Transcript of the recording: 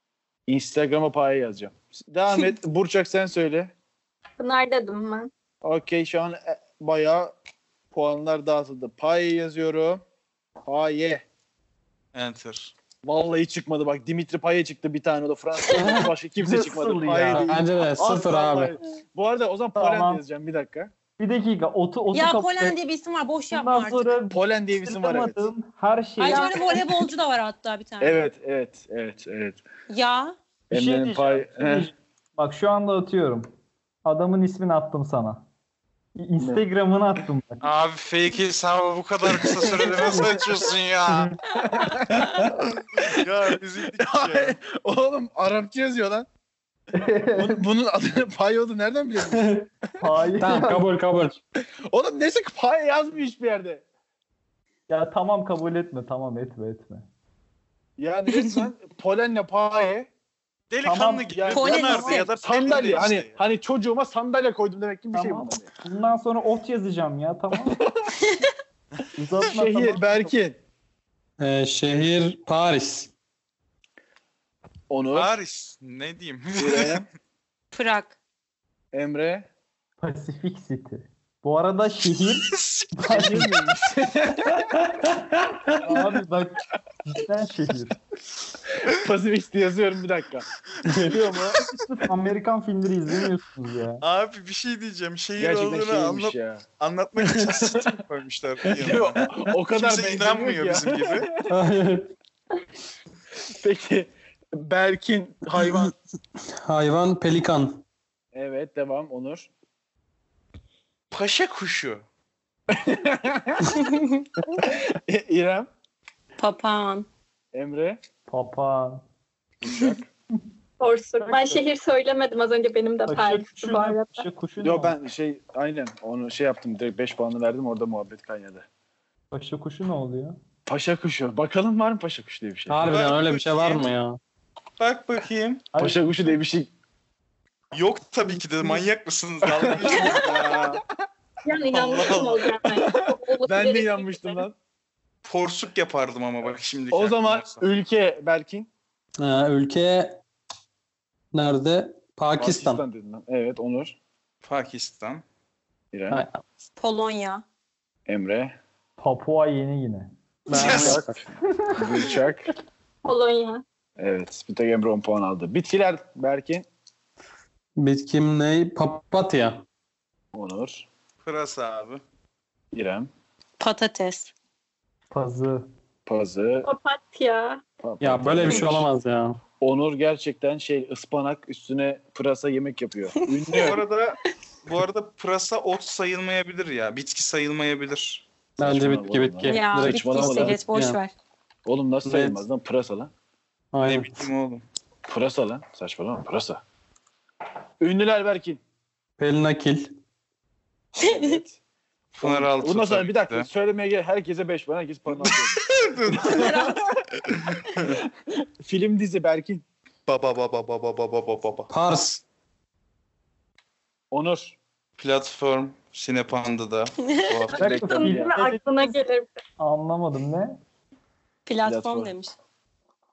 Instagram'a paye yazacağım. Devam et. Burçak sen söyle. Pınar dedim ben. Okey şu an e, bayağı puanlar dağıtıldı. Paye yazıyorum. Paye. Enter. Vallahi çıkmadı bak. Dimitri Paye çıktı bir tane o da Fransız. Başka kimse Nasıl çıkmadı. ya? Paye değil. Bence de Asla sıfır abi. Paye. Bu arada o zaman Polen Tamam. yazacağım bir dakika. Bir dakika. Otu, otu Ya kapı- Polen diye bir isim var. Boş yapma Ondan artık. sonra Polen diye bir isim var evet. Sırtlamadığım her şeyi... Ayrıca öyle voleybolcu da var hatta bir tane. şey- Evet evet evet evet. Ya. Bir şey Emre'nin diyeceğim, pay- bir şey diyeceğim. Bak şu anda atıyorum. Adamın ismini attım sana. Instagram'ını attım. Bak. Abi fake hesabı bu kadar kısa sürede nasıl açıyorsun ya? ya üzüldük ya. Oğlum Arapça yazıyor lan. Bunun, bunun adını pay oldu nereden biliyorsun? Hayır. Tamam kabul kabul. Oğlum neyse pay yazmıyor hiçbir yerde. Ya tamam kabul etme. Tamam etme etme. Yani resmen Polen'le paye. Delikanlı Tamam, gibi. yani- Pınar Polen ya da Sandalye. Pelin de Hani işte. hani çocuğuma sandalye koydum demek ki bir şey Tamam. bu. Bundan sonra ot yazacağım ya tamam. Uzatma Şehir Berkin. Ee, şehir Paris. Onu Paris ne diyeyim? İrem, Prag. Emre. Pacific City. Bu arada şehir abi bak cidden şehir. Pasifist yazıyorum bir dakika. Geliyor mu? Sırf Amerikan filmleri izlemiyorsunuz ya. Abi bir şey diyeceğim. Şehir Gerçekten olduğunu anlat şeymiş ya. anlatmak için sistem koymuşlar. yanına. o kadar Kimse benzemiyor ki inanmıyor ya. bizim gibi. Peki Berkin hayvan. Hayvan pelikan. evet devam Onur. Paşa kuşu. İrem, Papağan. Emre. Papağan. Orsun. Ben şehir söylemedim az önce benim de Paşa Paris kuşu, bu arada. ne? Paşa kuşu ne? Yo ben şey aynen onu şey yaptım direkt 5 puanı verdim orada muhabbet kaynadı. Paşa kuşu ne oluyor? Paşa kuşu. Bakalım var mı paşa kuşu diye bir şey. Harbiden öyle bir şey var mı ya? Bak bakayım. Paşa kuşu diye bir şey. Yok tabii ki de manyak mısınız? Dalga geçiyorsunuz ya. Ya inanmıştım Allah. olacağım. Ben de inanmıştım lan. Porsuk yapardım ama bak şimdi. O zaman ülke Berkin. Ha, ülke nerede? Pakistan. dedin lan. Evet Onur. Pakistan. İrem. Hayır. Polonya. Emre. Papua Yeni Gine. Yes. Gülçak. Polonya. Evet. Bir tek Emre 10 puan aldı. Bitkiler Berkin. Bitkim ne? Papatya. Onur. Pırasa abi. İrem. Patates. Pazı. Pazı. Papatya. Pa- Ya böyle bir şey Onur. olamaz ya. Onur gerçekten şey ıspanak üstüne pırasa yemek yapıyor. Bu Ünlü. arada bu arada pırasa ot sayılmayabilir ya. Bitki sayılmayabilir. Bence Saçmalama bitki lan. bitki. Ya Direkt bitti saçmalama işte lan. geç boş Ya. ver. Oğlum nasıl Evet. sayılmaz lan pırasa lan. Ne Aynen. bileyim oğlum. Pırasa lan. Saçmalama pırasa. Ünlüler Berkin. Pelinakil. Evet. Pınar Altun. Bundan sonra tabii bir ki dakika de. söylemeye gel. Herkese 5 puan. Herkes puan alıyor. Film dizi Berkin. baba baba baba baba baba baba. Pars. Onur. Platform Sinepanda'da. Bu hafta Bırak- reklam ya. Filmi aklına gelir. Anlamadım ne? Platform Platform. demiş.